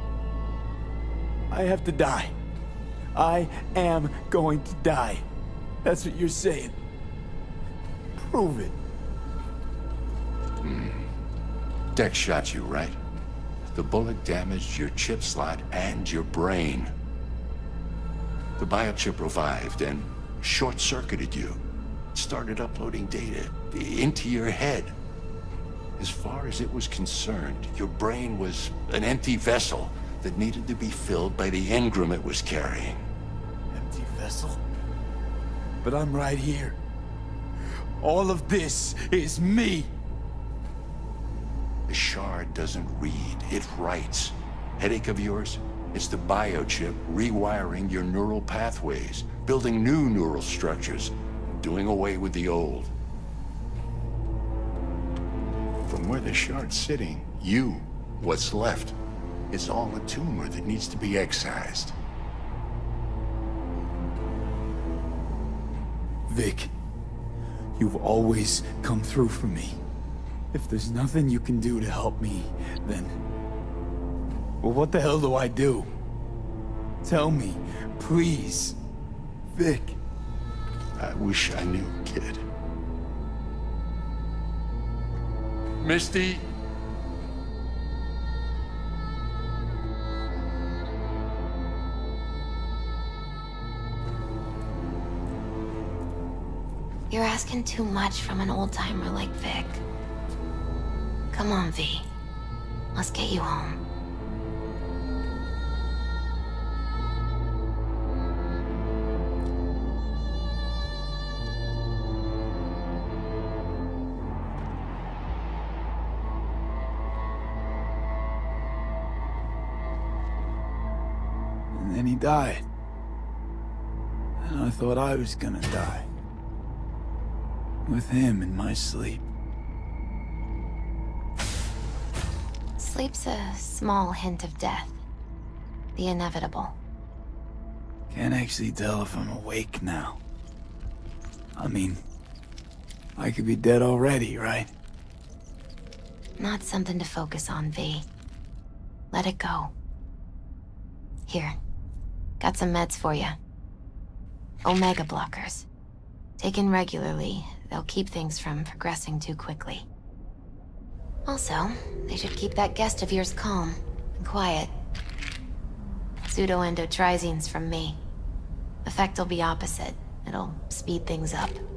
I have to die. I am going to die. That's what you're saying. Prove it. Hmm. Dex shot you, right? The bullet damaged your chip slot and your brain. The biochip revived and short-circuited you. Started uploading data into your head. As far as it was concerned, your brain was an empty vessel that needed to be filled by the engram it was carrying. Empty vessel? But I'm right here. All of this is me. The shard doesn't read, it writes. Headache of yours? It's the biochip rewiring your neural pathways, building new neural structures, doing away with the old. From where the shard's sitting, you, what's left, is all a tumor that needs to be excised. Vic, you've always come through for me. If there's nothing you can do to help me, then... Well, what the hell do I do? Tell me, please. Vic. I wish I knew, kid. Misty? You're asking too much from an old-timer like Vic. Come on, V. Let's get you home. And then he died. And I thought I was gonna die. With him in my sleep. Sleep's a small hint of death. The inevitable. Can't actually tell if I'm awake now. I mean, I could be dead already, right? Not something to focus on, V. Let it go. Here. Got some meds for you. Omega blockers. Taken regularly, they'll keep things from progressing too quickly. Also, they should keep that guest of yours calm and quiet. Pseudoendotrizines from me. Effect will be opposite. It'll speed things up.